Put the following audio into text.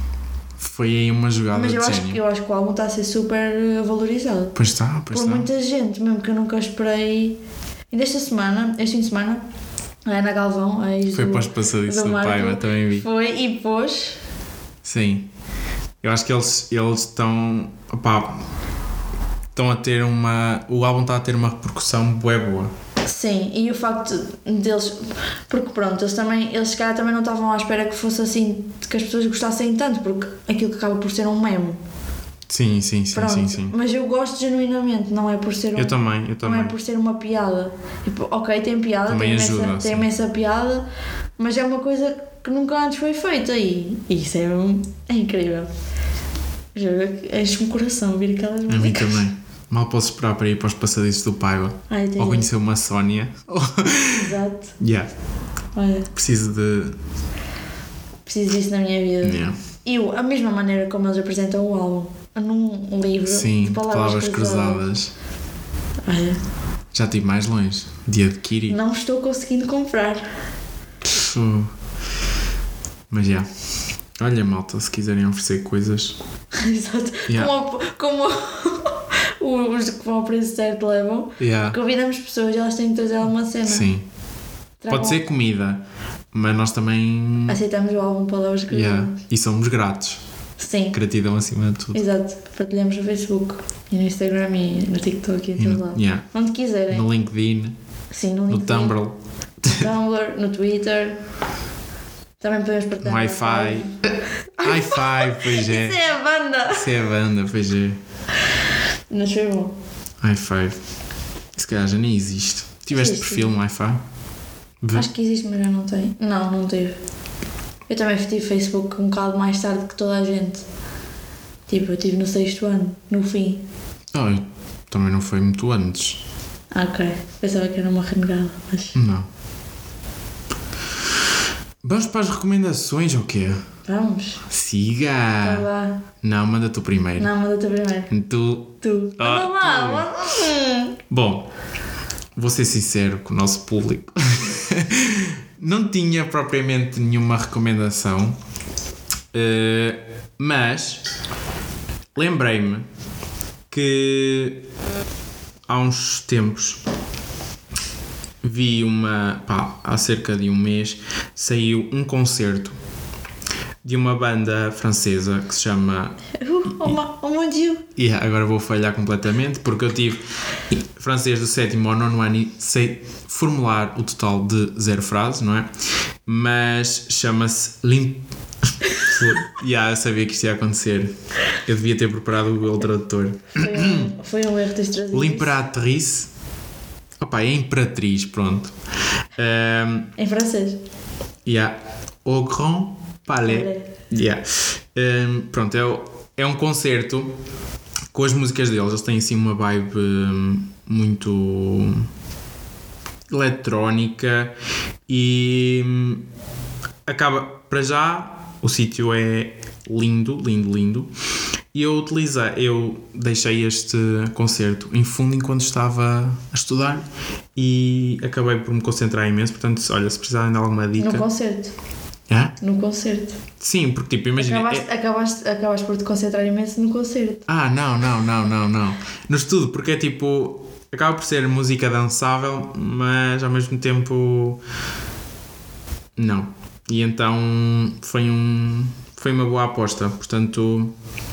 Foi aí uma jogada Mas de eu acho, que- gênio. eu acho que o álbum está a ser super eh, valorizado. Pois está, pois tá. Por está. muita gente, mesmo que eu nunca esperei. E desta semana, este fim de semana, a Ana Galvão, a ex Foi do, para os passadiços do do, Marco, Paiva, também vi. foi e pôs. Sim. Eu acho que eles eles estão. opá, Estão a ter uma. O álbum está a ter uma repercussão bué boa. Sim, e o facto deles. Porque pronto, eles também. Eles se calhar também não estavam à espera que fosse assim. que as pessoas gostassem tanto, porque aquilo que acaba por ser um meme. Sim, sim, sim, Pronto, sim, sim. mas eu gosto genuinamente, não é por ser um, Eu também, eu não também. é por ser uma piada. Tipo, ok, tem piada, Também tem imensa, ajuda, tem sim. imensa piada, mas é uma coisa que nunca antes foi feita e isso é, um- é incrível. Juro que enche-me o coração ouvir aquelas A mim músicas. também. Mal posso esperar para ir para os passadiços do Paiva. Ai, tem Ou conhecer uma Sónia. Exato. yeah. Olha, Preciso de. preciso disso na minha vida. Yeah. E o- a mesma maneira como eles apresentam o álbum num livro Sim, de palavras, cruzadas. Olha, Já estive mais longe. De adquirir. é? não estou conseguindo comprar. Pfu. Mas já. Olha, malta, se quiserem oferecer coisas. Exato. Yeah. Como, como os que vão ao preço certo levam. Yeah. Convidamos pessoas, elas têm que trazer alguma cena. Ah. Sim. Tragam- Pode ser comida, mas nós também. Aceitamos o álbum Palavras que Yeah. Usamos. E somos gratos. Sim, Gratidão acima de tudo. exato. Partilhamos no Facebook e no Instagram e no TikTok e em E todo no, lado. yeah. Onde quiserem. no LinkedIn, Sim, no, no LinkedIn, Tumblr, no Tumblr, no Twitter. Também podemos partilhar. no Hi-Fi. Hi-Fi, pois Isso é. é a banda! Isso é a banda, pois é. Mas foi bom. Hum? Hi-Fi. Se calhar já nem existe. Tiveste Existe. perfil no Hi-Fi? Vê. Acho que existe, mas já não tem. Não, não teve. Eu também tive Facebook um bocado mais tarde que toda a gente. Tipo, eu tive no sexto ano, no fim. Oh, eu- também não foi muito antes. Ah, ok. Pensava que era uma renegada, mas Não. Vamos para as recomendações ou quê? vamos. Siga! Tá lá. Não, manda tu primeiro. Não, manda-te primeiro. Tu. Tu. Ah, Manda lá, manda. Hum. Bom, vou ser sincero com o nosso público. Não tinha propriamente nenhuma recomendação, eh, mas lembrei-me que há uns tempos vi uma. pá, há cerca de um mês saiu um concerto de uma banda francesa que se chama Uh, oh, ma- oh mon dieu. e agora vou falhar completamente porque eu tive francês do sétimo ao nono ano e sei formular o total de zero frases, não é? Mas chama-se limp. yeah, eu sabia que isto ia acontecer. Eu devia ter preparado o Google Tradutor. Foi um, foi um erro teres trazido. Limperatriz. Opa, é Imperatriz, pronto. Ahm, isso. Em francês. Yeah. é Au Grand Palais. Palais. Yeah. Um, pronto, é, o- é um concerto com as músicas deles. Eles têm assim uma vibe um, muito eletrónica e hum, acaba para já. O sítio é lindo, lindo, lindo. E eu utilizei, eu deixei este concerto em fundo enquanto estava a estudar e acabei por me concentrar imenso. Portanto, se- olha, se precisarem de alguma dica. No concerto. Hã? No concerto. É? Sim, porque tipo, imagina. é- Acabaste, acabaste, acabaste por te concentrar imenso no concerto. Ah, não, não, não, não, não. No estudo, porque é tipo. Acaba por ser música dançável, mas ao mesmo tempo. Não. E então foi um. Foi uma boa aposta. Portanto.